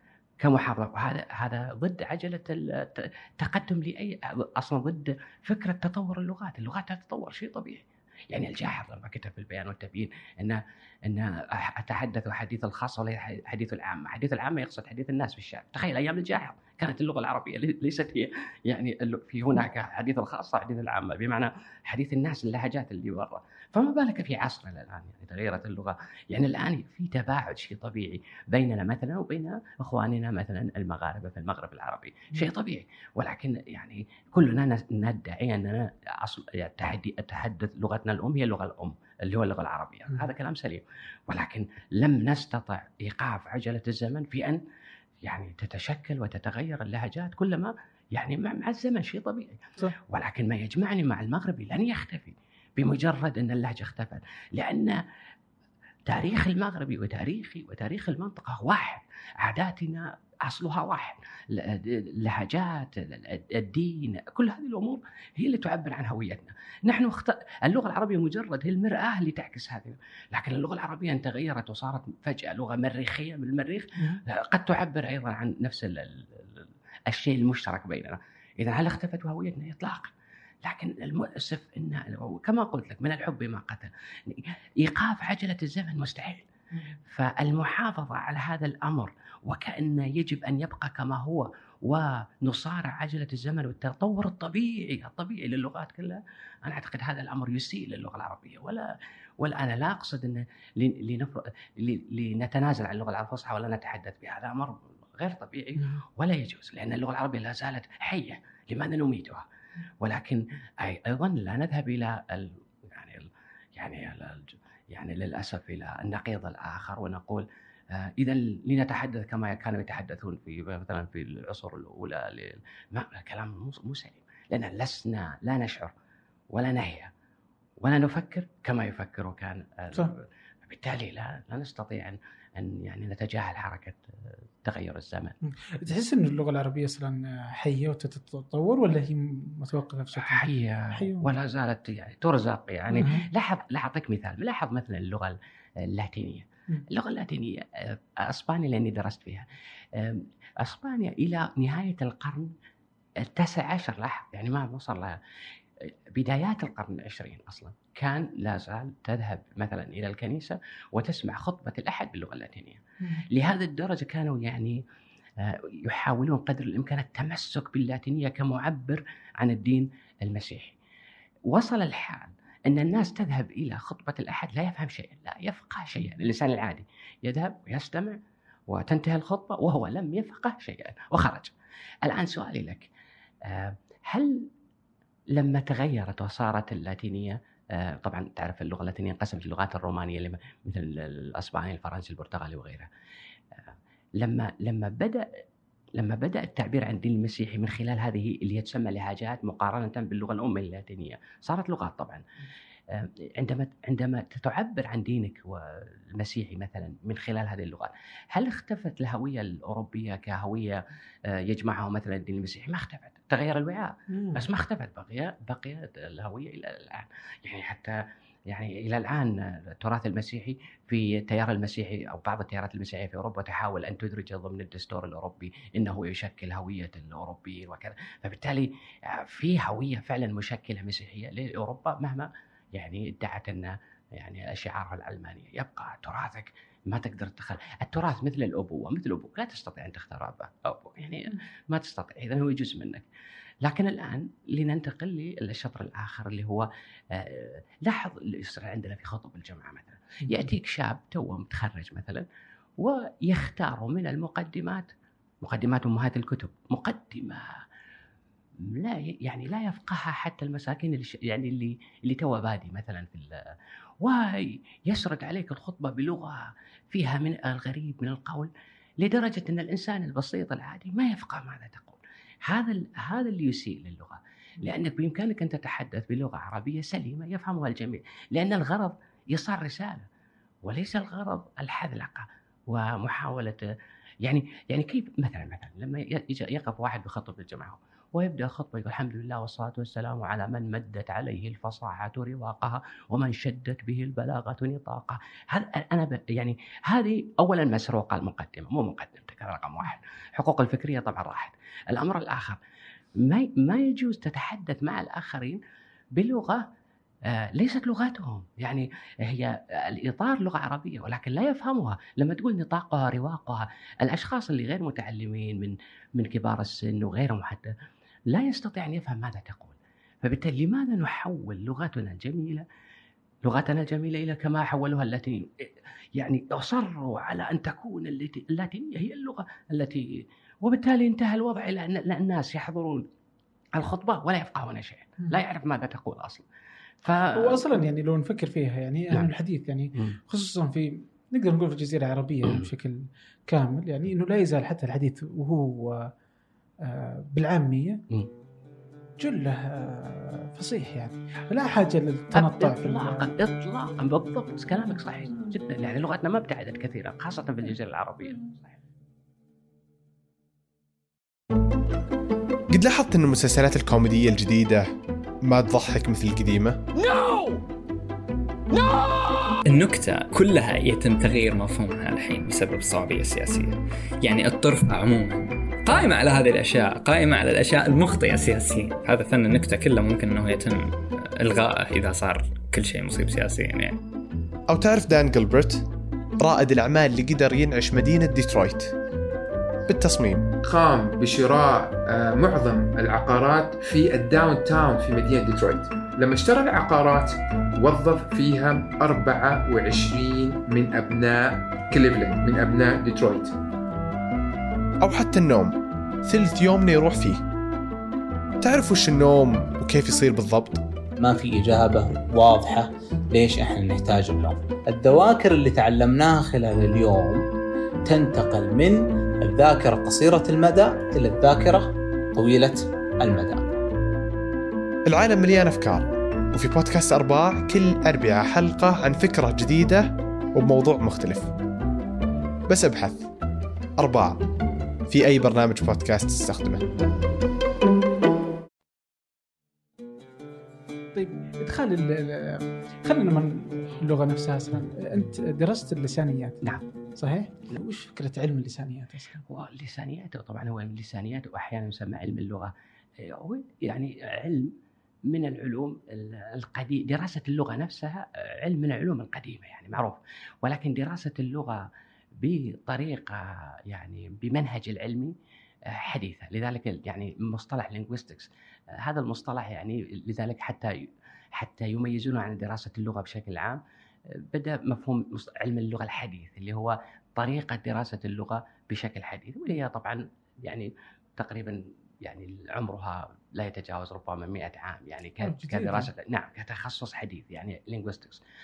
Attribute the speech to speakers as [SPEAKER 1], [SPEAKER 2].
[SPEAKER 1] كمحافظه وهذا هذا ضد عجلة التقدم لأي أصلا ضد فكرة تطور اللغات، اللغات تتطور شيء طبيعي. يعني الجاحظ لما كتب في البيان والتبيين أن أن أتحدث حديث الخاصه ولا حديث العامه، حديث العامه يقصد حديث الناس في الشارع، تخيل أيام الجاحظ. كانت اللغة العربية ليست هي يعني في هناك حديث الخاصة حديث العامة بمعنى حديث الناس اللهجات اللي برا. فما بالك في عصرنا الآن يعني تغيرت اللغة؟ يعني الآن في تباعد شيء طبيعي بيننا مثلا وبين إخواننا مثلا المغاربة في المغرب العربي شيء طبيعي. ولكن يعني كلنا ندعي أننا اصل يعني تحدث لغتنا الأم هي اللغة الأم اللي هو اللغة العربية. هذا كلام سليم. ولكن لم نستطع إيقاف عجلة الزمن في أن يعني تتشكل وتتغير اللهجات كلما يعني مع الزمن شيء طبيعي صح. ولكن ما يجمعني مع المغربي لن يختفي بمجرد إن اللهجة اختفت لأن تاريخ المغربي وتاريخي وتاريخ المنطقة واحد عاداتنا أصلها واحد اللهجات الدين كل هذه الأمور هي اللي تعبر عن هويتنا. نحن اخت... اللغة العربية مجرد هي المرآة اللي تعكس هذه. لكن اللغة العربية ان تغيرت وصارت فجأة لغة مريخية من المريخ قد تعبر أيضا عن نفس ال... الشيء المشترك بيننا. اذا هل اختفت هويتنا؟ اطلاقا. لكن المؤسف إن كما قلت لك من الحب ما قتل. إيقاف عجلة الزمن مستحيل. فالمحافظة على هذا الأمر وكانه يجب أن يبقى كما هو ونصارع عجلة الزمن والتطور الطبيعي الطبيعي للغات كلها. أنا أعتقد هذا الأمر يسيء للغة العربية. ولا ولا أنا لا أقصد إن لنتنازل عن اللغة العربية. الفصحى ولا نتحدث بها هذا أمر غير طبيعي. ولا يجوز لأن اللغة العربية لا زالت حية لماذا نميتها؟ ولكن أيضا لا نذهب إلى ال يعني يعني يعني للأسف إلى النقيض الآخر ونقول آه، اذا لنتحدث كما كانوا يتحدثون في مثلا في العصور الأولى ما كلام مو سليم لأن لسنا لا نشعر ولا نهيا ولا نفكر كما يفكر وكان صح. بالتالي لا لا نستطيع أن أن يعني نتجاهل حركة تغير الزمن.
[SPEAKER 2] تحس إن اللغة العربية أصلا حية وتتطور ولا هي متوقفة
[SPEAKER 1] بشكل حية, حية. ولا زالت يعني ترزق يعني. مم. لاحظ اعطيك مثال. لاحظ مثلا اللغة اللاتينية. اللغة اللاتينية آه، أسبانيا لأني درست فيها. أسبانيا إلى نهاية القرن التاسع عشر لاحظ يعني ما وصل لها. بدايات القرن العشرين أصلا كان لا زال تذهب مثلا إلى الكنيسة وتسمع خطبة الأحد باللغة اللاتينية. لهذا الدرجة كانوا يعني آه، يحاولون قدر الإمكان التمسك باللاتينية كمعبر عن الدين المسيحي. وصل الحال أن الناس تذهب إلى خطبة الأحد لا يفهم شيئا، لا يفقه شيئا، الإنسان العادي يذهب ويستمع وتنتهي الخطبة وهو لم يفقه شيئا وخرج. الآن سؤالي لك آه، هل لما تغيرت وصارت اللاتينية آه، طبعا تعرف اللغة اللاتينية انقسمت اللغات الرومانية مثل الأسباني الفرنسي البرتغالي وغيرها. آه، لما لما بدأ لما بدأ التعبير عن الدين المسيحي من خلال هذه اللي تسمى لهجات مقارنة باللغة الأم اللاتينية صارت لغات طبعا. عندما عندما تعبر عن دينك والمسيحي مثلا من خلال هذه اللغات هل اختفت الهوية الأوروبية كهوية يجمعها مثلا الدين المسيحي؟ ما اختفت تغير الوعاء. بس ما اختفت بقي بقيت الهوية إلى الآن. يعني حتى يعني إلى الآن التراث المسيحي في التيار المسيحي أو بعض التيارات المسيحية في أوروبا تحاول أن تدرج ضمن الدستور الأوروبي إنه يشكل هوية الأوروبيين وكذا. فبالتالي في هوية فعلا مشكلة مسيحية لأوروبا مهما يعني ادعت أن يعني شعارها العلمانيه يبقى تراثك ما تقدر تدخل. التراث مثل الأبوة مثل أبوك لا تستطيع أن تختار أبا أبوك يعني ما تستطيع. اذا هو جزء منك. لكن الآن لننتقل للشطر الآخر اللي هو آه، لاحظ اللي يصير عندنا في خطب الجمعه مثلا. يأتيك شاب توه متخرج مثلا ويختار من المقدمات مقدمات أمهات الكتب مقدمة لا يعني لا يفقهها حتى المساكين اللي يعني اللي اللي تو بادي مثلا في ويسرد عليك الخطبة بلغة فيها من الغريب من القول لدرجة أن الإنسان البسيط العادي ما يفقه ماذا تقول. هذا هذا اللي يسيء للغة. لأنك بإمكانك أن تتحدث بلغة عربية سليمة يفهمها الجميع. لأن الغرض ايصال رسالة وليس الغرض الحذلقة ومحاولة يعني يعني كيف مثلا مثلا لما يقف واحد بخطبة الجماعة ويبدأ الخطبه يقول الحمد لله والصلاة والسلام على من مدت عليه الفصاحة رواقها ومن شدت به البلاغة نطاقها. هذا أنا يعني هذه اولا مسروقة المقدمة مو مقدمتك هذا رقم واحد. حقوق الفكرية طبعا راحت. الأمر الآخر ما ما يجوز تتحدث مع الآخرين بلغة آه، ليست لغتهم. يعني هي الإطار لغة عربية ولكن لا يفهمها. لما تقول نطاقها رواقها الأشخاص اللي غير متعلمين من من كبار السن وغيرهم حتى لا يستطيع أن يفهم ماذا تقول. فبالتالي لماذا نحول لغتنا الجميلة لغتنا الجميلة إلى كما حولوها اللاتينيين يعني أصروا على أن تكون اللاتينية هي اللغة التي وبالتالي انتهى الوضع إلى أن الناس يحضرون الخطبة ولا يفقهون شيئا لا يعرف ماذا تقول أصلا.
[SPEAKER 2] ف... واصلا يعني لو نفكر فيها يعني اهم نعم. الحديث يعني خصوصا في نقدر نقول في الجزيرة العربية بشكل كامل يعني إنه لا يزال حتى الحديث وهو بالعامية. جله آه، فصيح يعني. لا حاجة للتنطع
[SPEAKER 1] في اطلاقا اطلاقا بالضبط كلامك صحيح جدا. يعني لغتنا ما ابتعدت كثيرا خاصة في الجزيرة العربية.
[SPEAKER 3] قد لاحظت إن المسلسلات الكوميدية الجديدة ما تضحك مثل القديمة؟ نو
[SPEAKER 4] نو النكتة كلها يتم تغيير مفهومها الحين بسبب الصعوبية السياسية. يعني الطرف عموما قائمة على هذه الأشياء قائمة على الأشياء المخطئة السياسية. هذا فن النكتة كله ممكن أنه يتم إلغائه إذا صار كل شيء مصيب سياسيا يعني.
[SPEAKER 3] أو تعرف دان جلبرت؟ رائد الأعمال اللي قدر ينعش مدينة ديترويت. بالتصميم.
[SPEAKER 5] قام بشراء آه، معظم العقارات في الداون تاون في مدينة ديترويت. لما اشترى العقارات وظف فيها 24 من أبناء كليفلاند من أبناء ديترويت.
[SPEAKER 3] أو حتى النوم. ثلث يومنا يروح فيه. تعرف وش النوم وكيف يصير بالضبط؟
[SPEAKER 6] ما في إجابة واضحة ليش إحنا نحتاج النوم. الذواكر اللي تعلمناها خلال اليوم تنتقل من الذاكرة قصيرة المدى إلى الذاكرة طويلة المدى.
[SPEAKER 3] العالم مليان أفكار وفي بودكاست أرباع كل أربعة حلقة عن فكرة جديدة وبموضوع مختلف. بس أبحث. أرباع. في أي برنامج بودكاست تستخدمه
[SPEAKER 2] طيب ادخال ال- ال- خلينا من اللغة نفسها أصلا أنت درست اللسانيات
[SPEAKER 1] نعم.
[SPEAKER 2] صحيح؟ وش فكرة علم اللسانيات أصلا؟
[SPEAKER 1] واللسانيات طبعا هو اللسانيات واحيانا يسمى علم اللغة هو يعني علم من العلوم القديم دراسة اللغة نفسها علم من العلوم القديمة يعني معروف ولكن دراسة اللغة بطريقة يعني بمنهج العلمي آه، حديثة. لذلك يعني مصطلح linguistics آه، هذا المصطلح يعني لذلك حتى حتى يميزونه عن دراسة اللغة بشكل عام. آه، بدأ مفهوم علم اللغة الحديث اللي هو طريقة دراسة اللغة بشكل حديث. واللي هي طبعا يعني تقريبا يعني عمرها لا يتجاوز ربما 100 عام يعني
[SPEAKER 2] جديد.
[SPEAKER 1] كدراسة نعم كتخصص حديث يعني